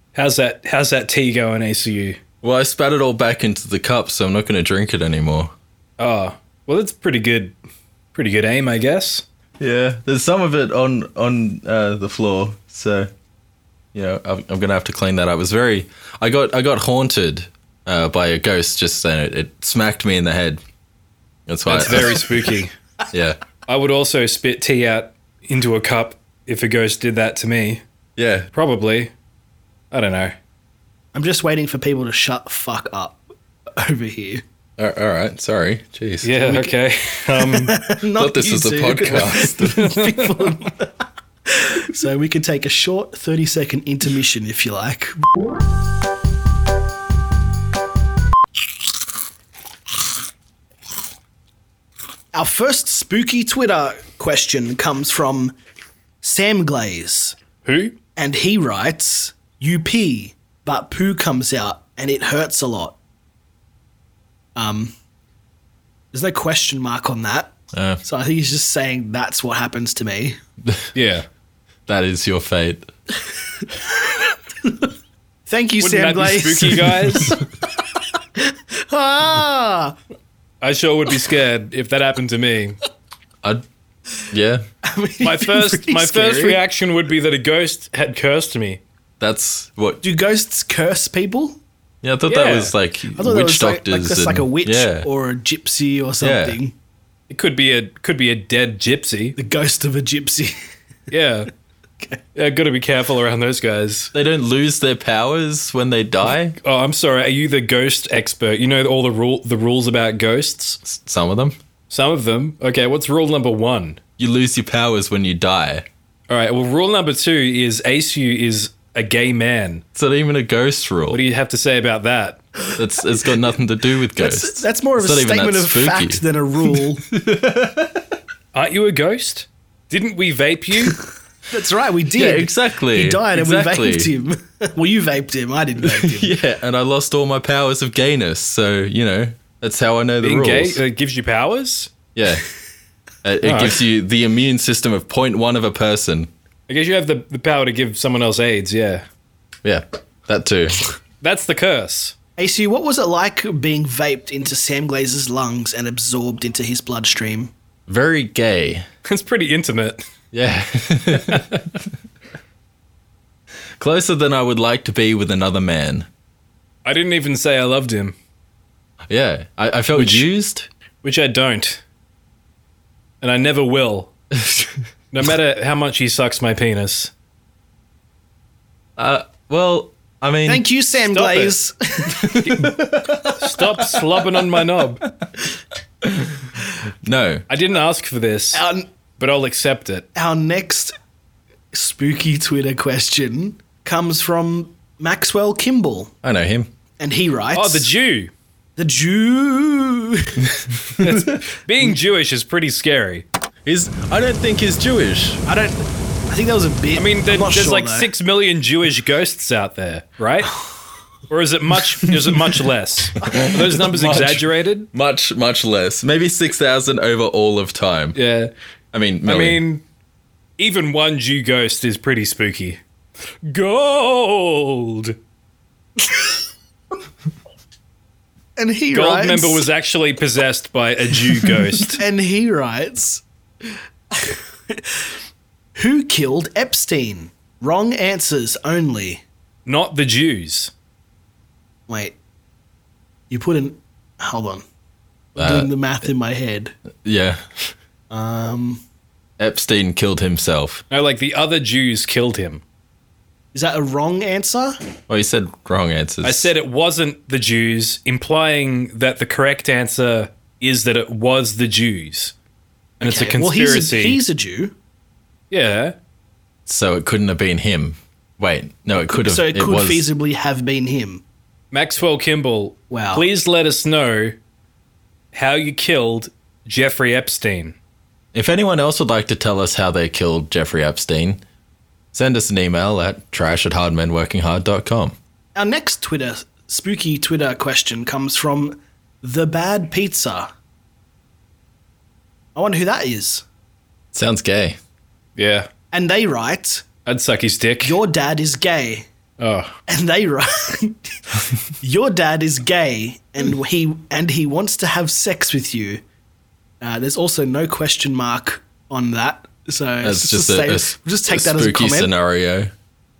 How's that? How's that tea going, ACU? Well, I spat it all back into the cup, so I'm not going to drink it anymore. Oh, well, that's pretty good. Pretty good aim, I guess. Yeah, there's some of it on on uh, the floor, so you know I'm, I'm gonna have to clean that up. It was very I got I got haunted uh, by a ghost just then. It, it smacked me in the head. That's why. That's very spooky. yeah I would also spit tea out into a cup if a ghost did that to me. yeah. Probably. I don't know. I'm just waiting for people to shut the fuck up over here. All all right, sorry. Jeez. Yeah. Okay. Um, Not Thought this you was a two. podcast. So we could take a short 30 second intermission if you like. Our first spooky Twitter question comes from Sam Glaze, Who? And he writes, You pee, but poo comes out and it hurts a lot. Um, there's no question mark on that. Uh, So I think he's just saying that's what happens to me. Yeah. that is your fate. Thank you, Wouldn't Sam that be Glaze. spooky, guys? ah! I sure would be scared if that happened to me. I'd, yeah, My first, pretty my first scary. reaction would be that a ghost had cursed me. that's what. Do ghosts curse people? Yeah, I thought Yeah. that was like I thought witch that was like, doctors. like, that's and- like a witch Yeah, or a gypsy or something. It could be a could be a dead gypsy. The ghost of a gypsy. Yeah. Yeah, gotta be careful around those guys. they don't lose their powers when they die. Oh, I'm sorry. Are you the ghost expert? You know all the rule the rules about ghosts. S- Some of them, Some of them. Okay, what's rule number one? you lose your powers when you die. All right. Well, rule number two is Asu is a gay man. It's not even a ghost rule. What do you have to say about that? It's it's got nothing to do with ghosts. That's, that's more of It's a not even that statement of spooky. fact than a rule. Aren't you a ghost? Didn't we vape you? that's right, we did. yeah, exactly. He died exactly. and we vaped him. well, you vaped him. I didn't vape him. Yeah, and I lost all my powers of gayness. So you know that's how I know the Being gay rules. uh, gives you powers. yeah, it, it Alright. gives you the immune system of 0.1 of a person. I guess you have the, the power to give someone else AIDS. Yeah, Yeah, that too. that's the curse. AC, what was it like being vaped into Sam Glazer's lungs and absorbed into his bloodstream? Very gay. It's pretty intimate. Yeah. Closer than I would like to be with another man. I didn't even say I loved him, Yeah, I, I felt used. which I don't, and I never will. No matter how much he sucks my penis. Well, I mean, Thank you, Sam Stop it. Glaze. Stop slobbing on my knob. no. I didn't ask for this, our, but I'll accept it. our next spooky Twitter question comes from Maxwell Kimball, I know him. and he writes Oh, the Jew. The Jew. Being Jewish is pretty scary. He's. I don't think he's Jewish. I don't. I think that was a bit. I mean, there, I'm not there's sure, like though. six million Jewish ghosts out there, right? Or is it much? Is it much less? Are those numbers exaggerated? Much, much less. Maybe six thousand over all of time. Yeah. I mean, I million. mean, even one Jew ghost is pretty spooky. Gold. And he Gold writes. member was actually possessed by a Jew ghost. And he writes, Who killed Epstein? Wrong answers only. Not the Jews. Wait. You put in. Hold on. I'm Uh, doing the math in my head. yeah. Um, Epstein killed himself. No, like the other Jews killed him. is that a wrong answer? Well, you said wrong answers. I said it wasn't the Jews, implying that the correct answer is that it was the Jews. And it's a Okay, Well, he's a, conspiracy. he's a Jew. yeah. so. It couldn't have been him. Wait, no, it could have. So it could was, feasibly have been him. Maxwell Kimball, Wow. please let us know how you killed Jeffrey Epstein. If anyone else would like to tell us how they killed Jeffrey Epstein, send us an email at trash at hardmenworkinghard.com. Our next Twitter, spooky Twitter question comes from The Bad Pizza. I wonder who that is. Sounds gay. Yeah. And they write, I'd suck his dick. Your dad is gay. oh. and they write, "Your dad is gay, and he and he wants to have sex with you." Uh, there's also no question mark on that, so That's it's just, the a, same- a we'll s- just take a that as a spooky comment. scenario.